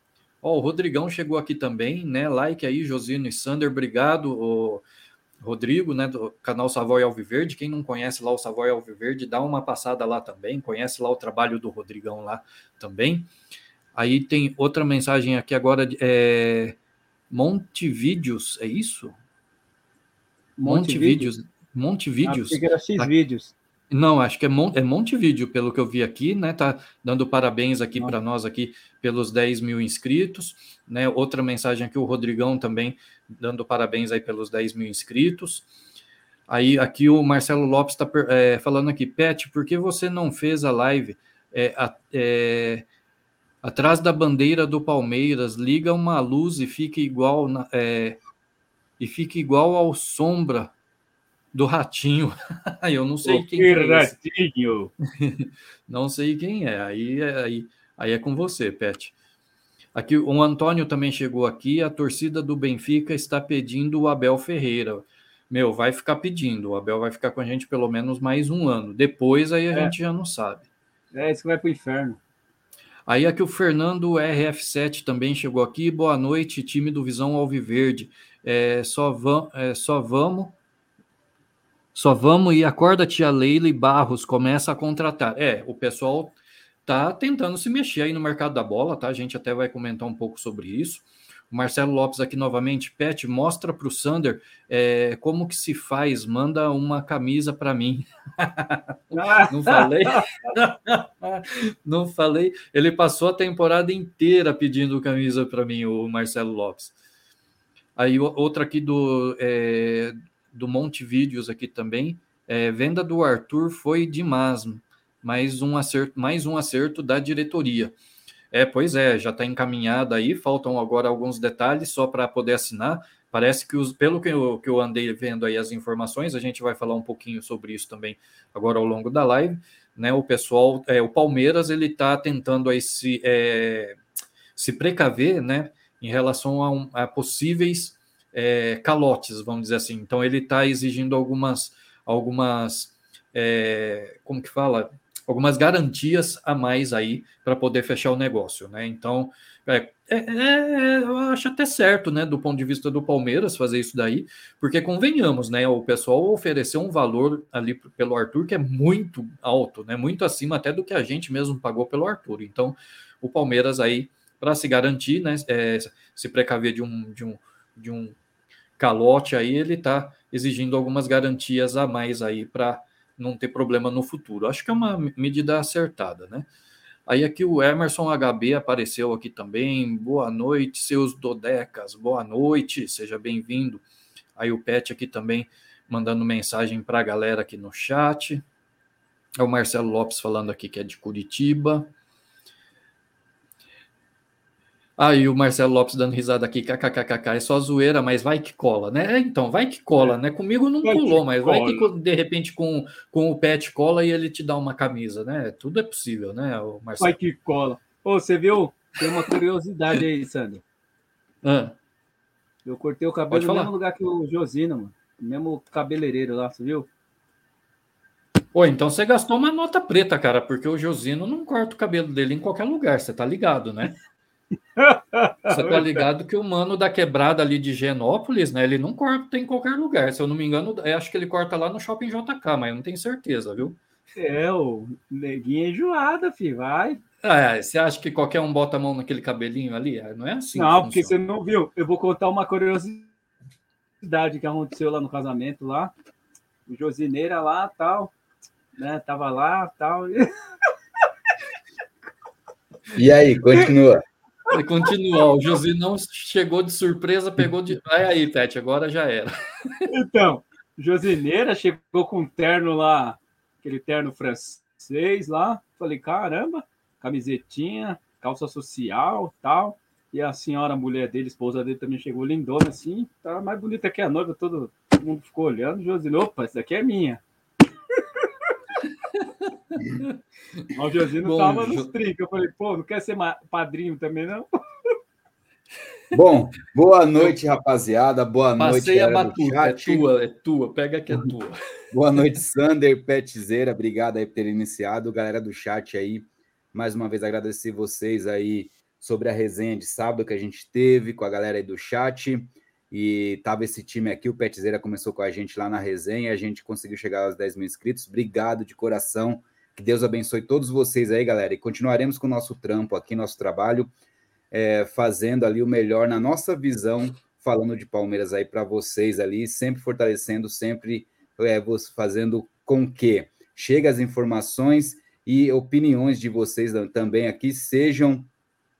Ó, o Rodrigão chegou aqui também, né? Like aí, Josino e Sander, obrigado. O Rodrigo, né, do canal Savoy Alviverde. Quem não conhece lá o Savoy Alviverde, dá uma passada lá também, conhece lá o trabalho do Rodrigão lá também. Aí tem outra mensagem aqui agora, é Montevídeos, é isso? Montevídeos. Montevídeos. Ah, era X vídeos. Não, acho que é, Mon é Montevídeo, pelo que eu vi aqui, né? Tá dando parabéns aqui para nós aqui pelos 10 mil inscritos, né? Outra mensagem aqui, o Rodrigão também dando parabéns aí pelos 10 mil inscritos. Aí aqui o Marcelo Lopes está é, falando aqui, Pet, por que você não fez a live é, é, atrás da bandeira do Palmeiras? Liga uma luz e fica igual na, e fica igual ao sombra do Ratinho. eu não sei o quem é Ratinho. não sei quem é. Aí, aí, aí é com você, Pet. Aqui o Antônio também chegou aqui. A torcida do Benfica está pedindo o Abel Ferreira. Meu, vai ficar pedindo. O Abel vai ficar com a gente pelo menos mais um ano. Depois aí a é. gente já não sabe. É, isso que vai para o inferno. Aí aqui o Fernando RF7 também chegou aqui. Boa noite, time do Visão Alviverde. É, só, vam, é, só vamos. Só vamos e acorda tia Leila e Barros começa a contratar. É, o pessoal tá tentando se mexer aí no mercado da bola, tá? A gente até vai comentar um pouco sobre isso. O Marcelo Lopes aqui novamente, Pet, mostra para o Sander é, como que se faz, manda uma camisa para mim. Não falei? Não falei? Ele passou a temporada inteira pedindo camisa para mim, o Marcelo Lopes. Aí outra aqui do, é, do Monte Vídeos aqui também. É, venda do Arthur foi demais, mais um acerto, mais um acerto da diretoria. É, pois é, já está encaminhada aí, faltam agora alguns detalhes só para poder assinar. Parece que, os, pelo que eu, que eu andei vendo aí as informações, a gente vai falar um pouquinho sobre isso também agora ao longo da live. Né, o pessoal, é, o Palmeiras, ele está tentando aí se, é, se precaver, né, em relação a, um, a possíveis é, calotes, vamos dizer assim. Então, ele está exigindo algumas, algumas é, como que fala? algumas garantias a mais aí para poder fechar o negócio, né? Então, é, é, é, eu acho até certo, né, do ponto de vista do Palmeiras fazer isso daí, porque convenhamos, né, o pessoal ofereceu um valor ali pelo Arthur que é muito alto, né, muito acima até do que a gente mesmo pagou pelo Arthur. Então, o Palmeiras aí para se garantir, né, é, se precaver de um, de um, de um calote aí, ele está exigindo algumas garantias a mais aí para não ter problema no futuro. Acho que é uma medida acertada, né? Aí aqui o Emerson HB apareceu aqui também. Boa noite, seus dodecas. Boa noite, seja bem-vindo. Aí o Pet aqui também mandando mensagem para a galera aqui no chat. É o Marcelo Lopes falando aqui que é de Curitiba. Aí o Marcelo Lopes dando risada aqui, kkkk, é só zoeira, mas vai que cola, né? É, então, vai que cola, é. né? Comigo não vai colou, mas cola. vai que de repente com, com o pet cola e ele te dá uma camisa, né? Tudo é possível, né, o Marcelo? Vai que cola. Ô, você viu? Tem uma curiosidade aí, Sandro. Ah. Eu cortei o cabelo no mesmo lugar que o Josino, mano. O mesmo cabeleireiro lá, você viu? Pô, então você gastou uma nota preta, cara, porque o Josino não corta o cabelo dele em qualquer lugar, você tá ligado, né? Você tá ligado que o mano da quebrada ali de Genópolis, né? Ele não corta em qualquer lugar. Se eu não me engano, eu acho que ele corta lá no shopping JK, mas eu não tenho certeza, viu? É, o neguinho é enjoada, filho, vai. Ah, você acha que qualquer um bota a mão naquele cabelinho ali? Não é assim. Não, porque você não viu. Eu vou contar uma curiosidade que aconteceu lá no casamento lá. O Josineira lá, tal, né? Tava lá, tal. E aí, continua. Continua, o Josi não chegou de surpresa, pegou de. Vai aí, Tete, agora já era. Então, Josineira chegou com um terno lá, aquele terno francês lá. Falei, caramba, camisetinha, calça social tal. E a senhora, a mulher dele, esposa dele, também chegou lindona assim, tá mais bonita que a noiva, todo, mundo ficou olhando. Josino, opa, essa daqui é minha. O Josino Bom, tava nos trinca. Eu falei, pô, não quer ser padrinho também, não? Bom, boa noite, rapaziada. Boa noite. Passei a batuta, é tua, é tua, pega que é tua. boa noite, Sander, Petzeira. Obrigado aí por ter iniciado. Galera do chat aí, mais uma vez agradecer vocês aí sobre a resenha de sábado que a gente teve com a galera aí do chat. E tava esse time aqui, o Petzeira começou com a gente lá na resenha, a gente conseguiu chegar aos 10 mil inscritos. Obrigado de coração. Que Deus abençoe todos vocês aí, galera. E continuaremos com o nosso trampo aqui, nosso trabalho, é, fazendo ali o melhor na nossa visão, falando de Palmeiras aí para vocês ali, sempre fortalecendo, sempre é, fazendo com que chegue as informações e opiniões de vocês também aqui sejam